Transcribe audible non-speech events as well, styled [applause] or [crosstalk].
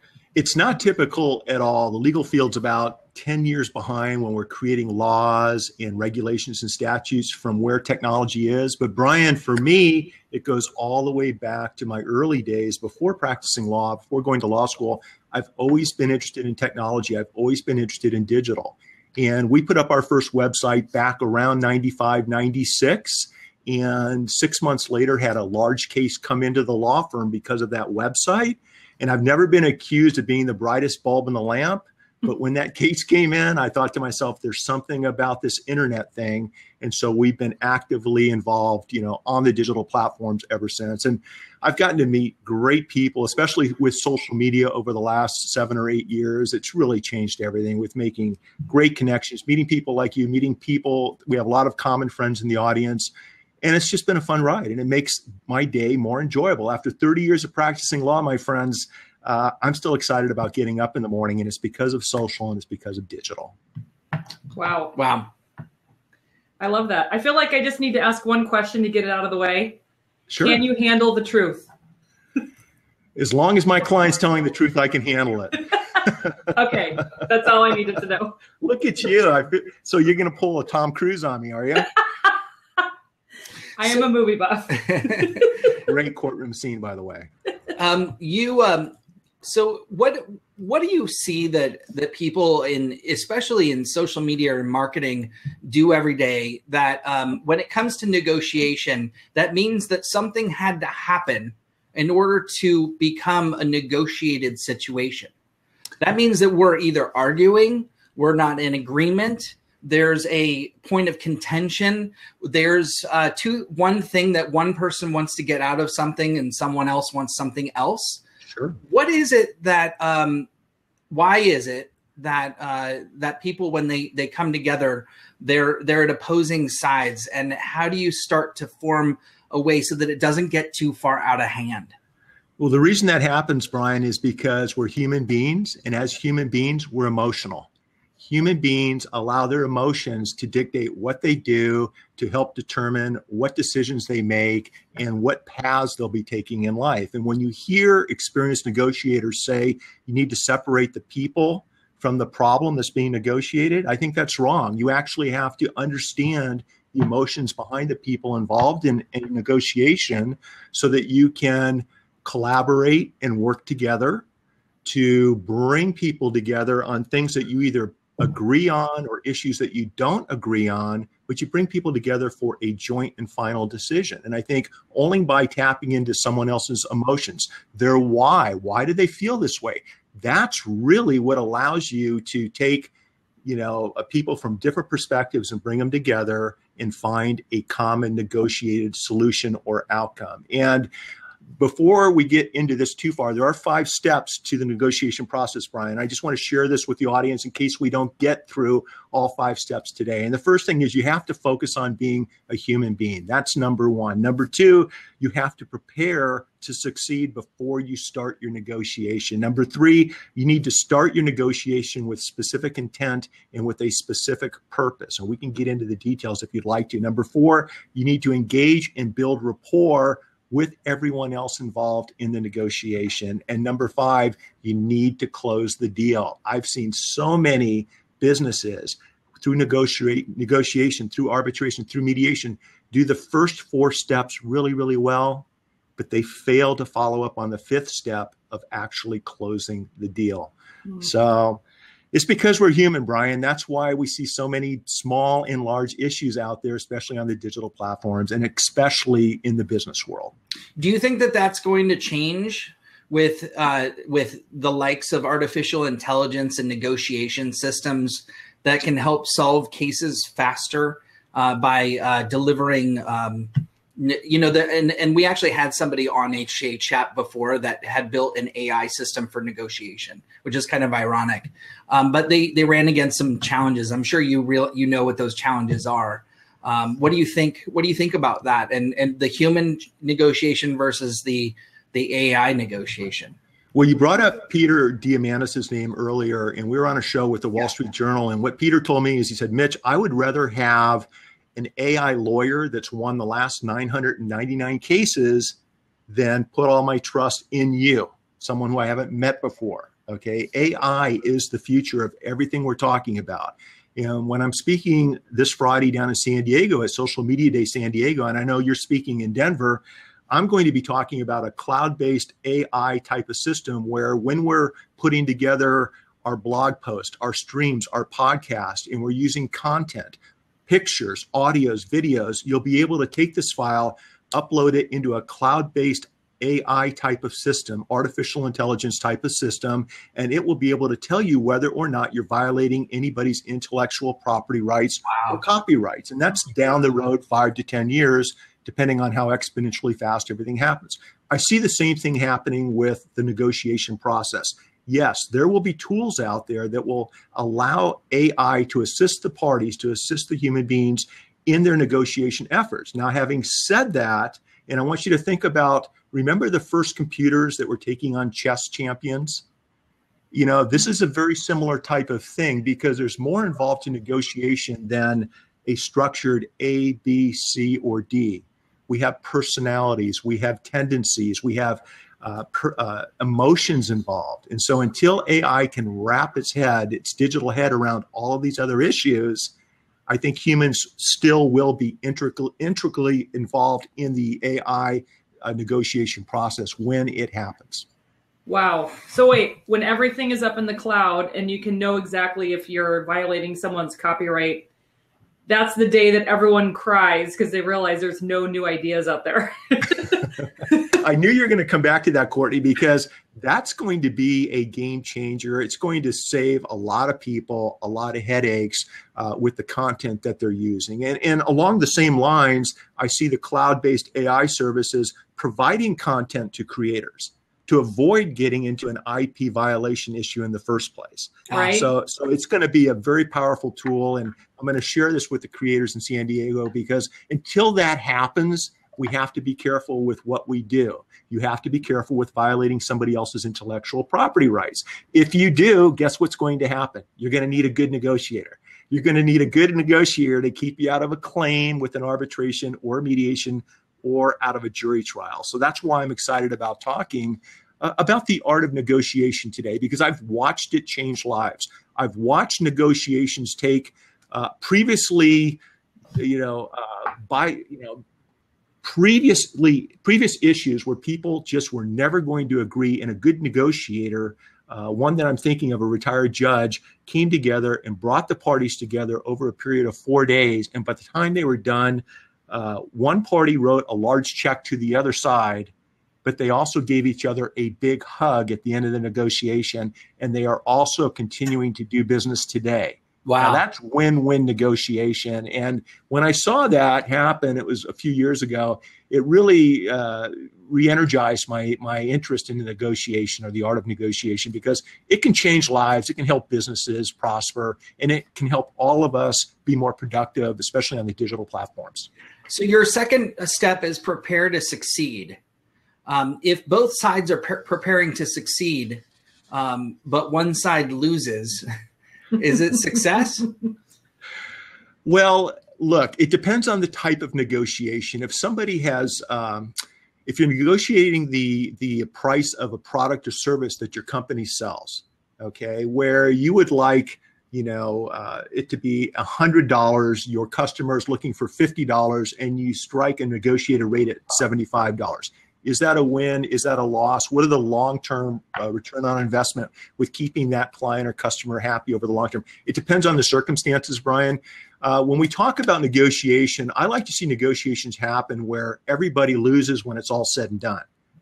It's not typical at all. The legal field's about 10 years behind when we're creating laws and regulations and statutes from where technology is. But Bryan, for me, it goes all the way back to my early days before practicing law, before going to law school. I've always been interested in technology. I've always been interested in digital. And we put up our first website back around 95, 96. And six months later, had a large case come into the law firm because of that website. And I've never been accused of being the brightest bulb in the lamp but when that case came in, I thought to myself, there's something about this internet thing. And so we've been actively involved, you know, on the digital platforms ever since. And I've gotten to meet great people, especially with social media over the last seven or eight years. It's really changed everything with making great connections, meeting people like you, meeting people. We have a lot of common friends in the audience. And it's just been a fun ride. And it makes my day more enjoyable. After 30 years of practicing law, my friends, uh, I'm still excited about getting up in the morning, and it's because of social and it's because of digital. Wow. Wow. I love that. I feel like I just need to ask one question to get it out of the way. Sure. Can you handle the truth? [laughs] as long as my client's telling the truth, I can handle it. [laughs] okay, that's all I needed to know. [laughs] Look at you. I, so you're going to pull a Tom Cruise on me, are you? I am a movie buff. Great courtroom scene, by the way. Um, you um, so what what do you see that that people in especially in social media and marketing do every day that um, when it comes to negotiation that means that something had to happen in order to become a negotiated situation? That means that we're either arguing we're not in agreement there's a point of contention there's uh, two one thing that one person wants to get out of something and someone else wants something else Sure. What is it that? Um, why is it that uh, that people when they they come together, they're they're at opposing sides, and how do you start to form a way so that it doesn't get too far out of hand? Well, the reason that happens, Bryan, is because we're human beings, and as human beings, we're emotional human beings allow their emotions to dictate what they do to help determine what decisions they make and what paths they'll be taking in life. And when you hear experienced negotiators say you need to separate the people from the problem that's being negotiated, I think that's wrong. You actually have to understand the emotions behind the people involved in, in negotiation so that you can collaborate and work together to bring people together on things that you either agree on or issues that you don't agree on, but you bring people together for a joint and final decision. And I think only by tapping into someone else's emotions, their why, why do they feel this way? That's really what allows you to take, you know, people from different perspectives and bring them together and find a common negotiated solution or outcome. And before we get into this too far, there are five steps to the negotiation process, Bryan. I just want to share this with the audience in case we don't get through all five steps today. And the first thing is you have to focus on being a human being. That's number one. Number two, you have to prepare to succeed before you start your negotiation. Number three, you need to start your negotiation with specific intent and with a specific purpose. And we can get into the details if you'd like to. Number four, you need to engage and build rapport with everyone else involved in the negotiation. And number five, you need to close the deal. I've seen so many businesses through negotiate, negotiation, through arbitration, through mediation, do the first four steps really, really well, but they fail to follow up on the fifth step of actually closing the deal. Mm-hmm. So it's because we're human, Bryan. That's why we see so many small and large issues out there, especially on the digital platforms and especially in the business world. Do you think that that's going to change with uh, with the likes of artificial intelligence and negotiation systems that can help solve cases faster uh, by uh, delivering? Um, you know, the, and and we actually had somebody on H2H chat before that had built an AI system for negotiation, which is kind of ironic. Um, but they they ran against some challenges. I'm sure you real you know what those challenges are. Um, what do you think? What do you think about that? And and the human negotiation versus the the AI negotiation. Well, you brought up Peter Diamandis' name earlier, and we were on a show with the Wall Street Journal. And what Peter told me is he said, Mitch, I would rather have an AI lawyer that's won the last 999 cases than put all my trust in you, someone who I haven't met before. Okay. AI is the future of everything we're talking about. And when I'm speaking this Friday down in San Diego at Social Media Day San Diego, and I know you're speaking in Denver, I'm going to be talking about a cloud based AI type of system where when we're putting together our blog post, our streams, our podcast, and we're using content, pictures, audios, videos, you'll be able to take this file, upload it into a cloud based AI type of system, artificial intelligence type of system, and it will be able to tell you whether or not you're violating anybody's intellectual property rights wow. or copyrights. And that's down the road five to 10 years, depending on how exponentially fast everything happens. I see the same thing happening with the negotiation process yes, there will be tools out there that will allow AI to assist the parties, to assist the human beings in their negotiation efforts. Now, having said that, and I want you to think about remember the first computers that were taking on chess champions? You know, this is a very similar type of thing because there's more involved in negotiation than a structured A, B, C, or D. We have personalities, we have tendencies, we have uh, per, uh, emotions involved. And so until AI can wrap its head, its digital head around all of these other issues, I think humans still will be intricately, involved in the AI uh, negotiation process when it happens. Wow. So wait, when everything is up in the cloud and you can know exactly if you're violating someone's copyright that's the day that everyone cries because they realize there's no new ideas out there. [laughs] I knew you were going to come back to that, Courtney, because that's going to be a game changer. It's going to save a lot of people a lot of headaches uh, with the content that they're using. And, and along the same lines, I see the cloud based AI services providing content to creators to avoid getting into an IP violation issue in the first place. Right. So, so it's going to be a very powerful tool, and I'm going to share this with the creators in San Diego because until that happens, we have to be careful with what we do. You have to be careful with violating somebody else's intellectual property rights. If you do, guess what's going to happen? You're going to need a good negotiator. You're going to need a good negotiator to keep you out of a claim with an arbitration or mediation or out of a jury trial. So that's why I'm excited about talking uh, about the art of negotiation today because I've watched it change lives. I've watched negotiations take uh, previously, you know, uh, by you know previously previous issues where people just were never going to agree, and a good negotiator. Uh, one that I'm thinking of, a retired judge, came together and brought the parties together over a period of four days. And by the time they were done, uh, one party wrote a large check to the other side, but they also gave each other a big hug at the end of the negotiation. And they are also continuing to do business today. Wow. Now, that's win win negotiation. And when I saw that happen, it was a few years ago, it really uh, re energized my, my interest in the negotiation or the art of negotiation because it can change lives, it can help businesses prosper, and it can help all of us be more productive, especially on the digital platforms. So your second step is prepare to succeed. Um, if both sides are pre- preparing to succeed, um, but one side loses, [laughs] is it success? well, look, it depends on the type of negotiation. If somebody has, um, if you're negotiating the the price of a product or service that your company sells, okay, where you would like you know, uh, it to be a hundred dollars. Your customer is looking for fifty dollars, and you strike and negotiate a rate at seventy-five dollars. Is that a win? Is that a loss? What are the long-term uh, return on investment with keeping that client or customer happy over the long term? It depends on the circumstances, Bryan. Uh, when we talk about negotiation, I like to see negotiations happen where everybody loses when it's all said and done